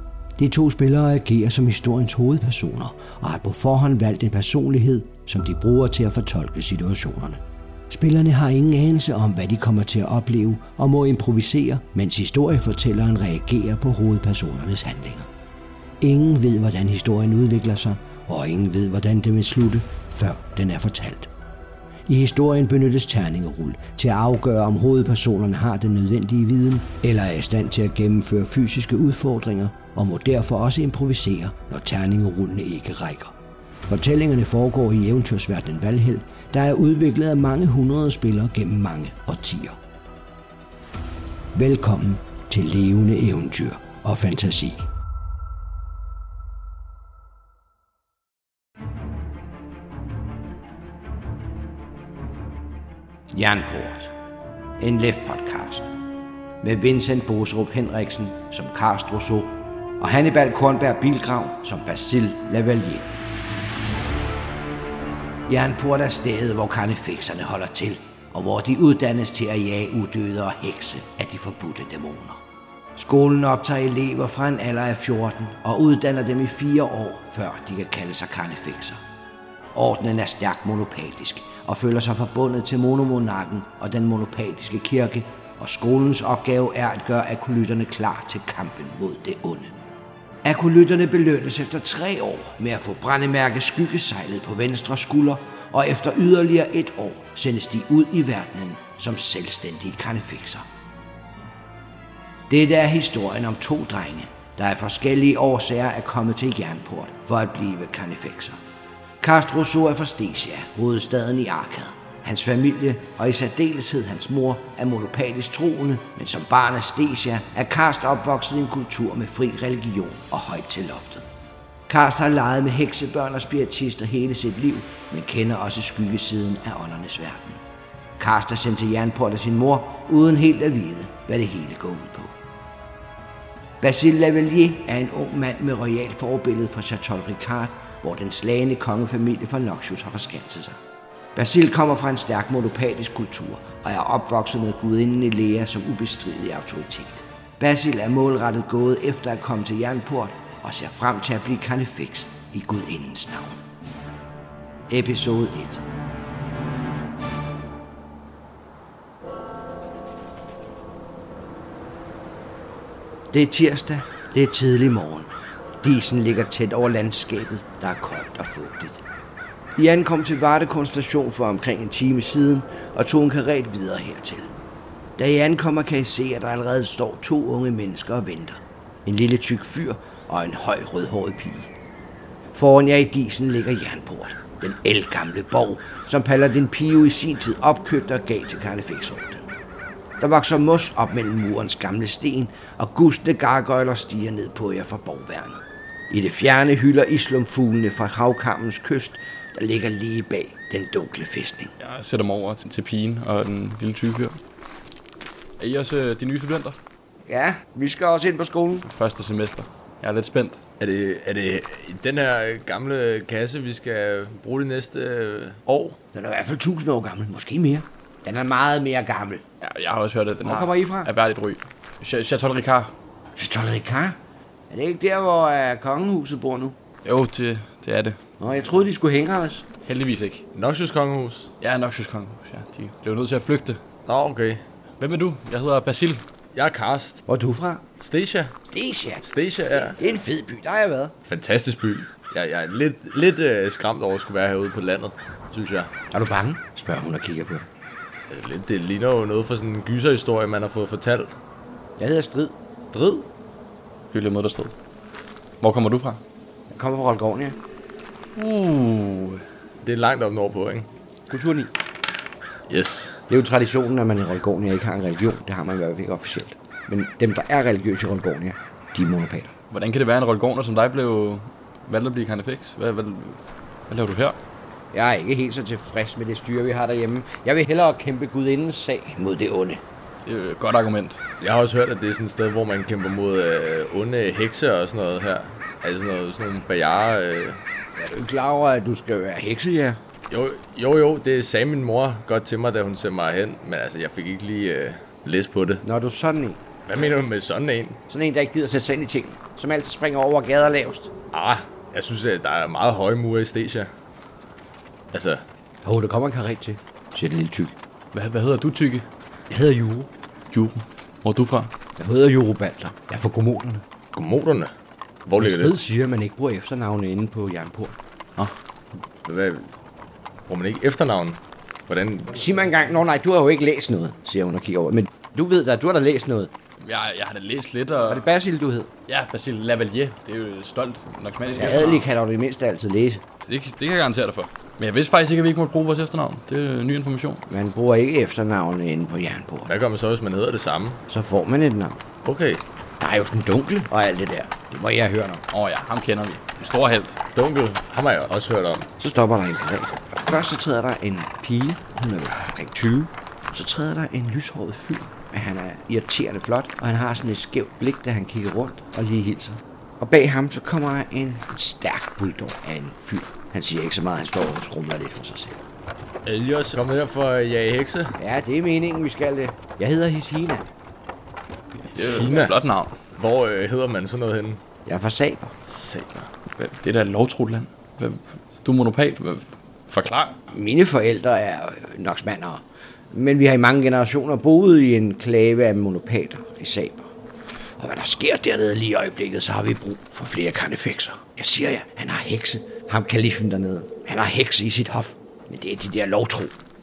De to spillere agerer som historiens hovedpersoner og har på forhånd valgt en personlighed, som de bruger til at fortolke situationerne. Spillerne har ingen anelse om, hvad de kommer til at opleve og må improvisere, mens historiefortælleren reagerer på hovedpersonernes handlinger. Ingen ved, hvordan historien udvikler sig, og ingen ved, hvordan den vil slutte, før den er fortalt. I historien benyttes terningerul til at afgøre, om hovedpersonerne har den nødvendige viden, eller er i stand til at gennemføre fysiske udfordringer, og må derfor også improvisere, når terningerullene ikke rækker. Fortællingerne foregår i eventyrsverdenen Valhæl, der er udviklet af mange hundrede spillere gennem mange årtier. Velkommen til levende eventyr og fantasi. Jernport. En LEF-podcast. Med Vincent Boserup Henriksen som Karst Rousseau og Hannibal Kornberg Bilgrav som Basil Lavalier. Jernport er stedet, hvor karnefikserne holder til, og hvor de uddannes til at jage udøde og hekse af de forbudte dæmoner. Skolen optager elever fra en alder af 14 og uddanner dem i fire år, før de kan kalde sig karnefikser. Ordnen er stærkt monopatisk og føler sig forbundet til monomonarken og den monopatiske kirke, og skolens opgave er at gøre akolytterne klar til kampen mod det onde. Akolytterne belønnes efter tre år med at få brændemærke skyggesejlet på venstre skulder, og efter yderligere et år sendes de ud i verdenen som selvstændige karnefikser. Dette er historien om to drenge, der af forskellige årsager er kommet til Jernport for at blive karnefikser. Castro Rousseau er fra Stesia, hovedstaden i Arkad. Hans familie, og i særdeleshed hans mor, er monopatisk troende, men som barn af Stesia er Karst opvokset i en kultur med fri religion og højt til loftet. Karst har leget med heksebørn og spiritister hele sit liv, men kender også skyggesiden af åndernes verden. Karst er sendt til jernport af sin mor, uden helt at vide, hvad det hele går ud på. Basil Lavalier er en ung mand med royal forbillede fra Chateau Ricard, hvor den slagende kongefamilie fra Noxus har forskanset sig. Basil kommer fra en stærk monopatisk kultur og er opvokset med gudinden Elea som ubestridelig autoritet. Basil er målrettet gået efter at komme til Jernport og ser frem til at blive karnefix i gudindens navn. Episode 1 Det er tirsdag, det er tidlig morgen. Disen ligger tæt over landskabet, der er koldt og fugtigt. I ankom til Vardekon station for omkring en time siden og tog en karet videre hertil. Da I ankommer, kan I se, at der allerede står to unge mennesker og venter. En lille tyk fyr og en høj rødhåret pige. Foran jer i disen ligger Jernport, den elgamle borg, som Paladin Pio i sin tid opkøbte og gav til Karnefixordenen. Der vokser mos op mellem murens gamle sten, og gustne gargøjler stiger ned på jer fra borgværnet. I det fjerne hylder islumfuglene fra havkammens kyst, der ligger lige bag den dunkle fæstning. Jeg sætter mig over til, til pigen og den lille type fyr. Er I også øh, de nye studenter? Ja, vi skal også ind på skolen. Første semester. Jeg er lidt spændt. Er det, er det den her gamle kasse, vi skal bruge det næste øh, år? Den er i hvert fald tusind år gammel, måske mere. Den er meget mere gammel. Jeg, jeg har også hørt, at den Hvor kommer I fra? er værdigt ryg. Ch- Chateau Ricard. Chateau Ricard? Er det ikke der, hvor uh, kongehuset bor nu? Jo, det, det er det. Nå, jeg troede, de skulle hængerettes. Heldigvis ikke. Noxus Kongehus? Jeg er Noxus Kongehus, ja. De blev nødt til at flygte. Nå, okay. Hvem er du? Jeg hedder Basil. Jeg er Karst. Hvor er du fra? Stasia. Det er sjæt. Stasia er Det er en fed by, der har jeg været. fantastisk by. Jeg, jeg er lidt, lidt øh, skræmt over at skulle være herude på landet, synes jeg. Er du bange? Spørger hun og kigger på dig. Øh, Lidt, det ligner jo noget fra sådan en gyserhistorie, man har fået fortalt. Jeg hedder Strid. Drid? Hylde mod dig sted. Hvor kommer du fra? Jeg kommer fra Rolgornia. Uh. Det er langt op nordpå, ikke? Kulturni. Yes. Det er jo traditionen, at man i Rolgornia ikke har en religion. Det har man i hvert fald ikke officielt. Men dem, der er religiøse i Rolgornia, de er monopater. Hvordan kan det være, at en rolgoner som dig blev valgt at blive Carnifex? Hvad, hvad, hvad laver du her? Jeg er ikke helt så tilfreds med det styre, vi har derhjemme. Jeg vil hellere kæmpe gudindens sag mod det onde. Det er jo et godt argument. Jeg har også hørt, at det er sådan et sted, hvor man kæmper mod øh, onde hekse og sådan noget her. Altså sådan, noget, sådan nogle bajare... Øh. Er du ikke klar over, at du skal være hekse, ja? Jo, jo, jo, det sagde min mor godt til mig, da hun sendte mig hen, men altså, jeg fik ikke lige øh, læst på det. Når du er sådan en. Hvad mener du med sådan en? Sådan en, der ikke gider sætte sig ind i ting. Som altid springer over gader lavest. Ah, jeg synes, at der er meget høje mure i Stasia. Altså, Åh, oh, der kommer en karet til. Siger det lille tyk. Hvad, hvad hedder du, Tykke? Jeg hedder Jure. Jure. Hvor er du fra? Jeg hedder Jure Balder. Jeg er fra Gomoderne. komoderne. Hvor Et ligger sted det? siger, at man ikke bruger efternavne inde på jernport. Hvad? Bruger man ikke efternavn? Hvordan? Sig mig engang, nå nej, du har jo ikke læst noget, siger hun og kigger over. Men du ved da, du har da læst noget. Jeg, jeg har da læst lidt, Var og... det Basil, du hed? Ja, Basil Lavalier. Det er jo et stolt nok smaligt. Ja, adelige kan dog det mindste altid læse. Det, det kan jeg garantere dig for. Men jeg vidste faktisk ikke, at vi ikke måtte bruge vores efternavn. Det er øh, ny information. Man bruger ikke efternavne inde på jernport. Hvad gør man så, hvis man hedder det samme? Så får man et navn. Okay, Der er jo sådan en dunkel og alt det der. Det må jeg høre om. Åh oh, ja, ham kender vi. En stor held. dunkel ham har jeg også hørt om. Så stopper der en karet. Først så træder der en pige, hun er vel omkring 20. Så træder der en lyshåret fyr, men han er irriterende flot, og han har sådan et skævt blik, da han kigger rundt og lige hilser. Og bag ham så kommer der en stærk bulldog af en fyr. Han siger ikke så meget, han står og skrumler lidt for sig selv. Elios, kom her for at jage hekse. Ja, det er meningen, vi skal det. Jeg hedder Hisina. Det er jo Kina. et flot navn. Hvor øh, hedder man sådan noget henne? Jeg er fra Saber. Saber. Hvad- Det er da et lovtroet land. Hvad- Du er monopal. Hvad- Forklar. Mine forældre er øh, noksmandere, men vi har i mange generationer boet i en klave af monopater i Saber. Og hvad der sker dernede lige i øjeblikket, så har vi brug for flere karnefekser. Jeg siger jer, han har hekse. Ham kalifen dernede. Han har hekse i sit hof. Men det er de der lovtro.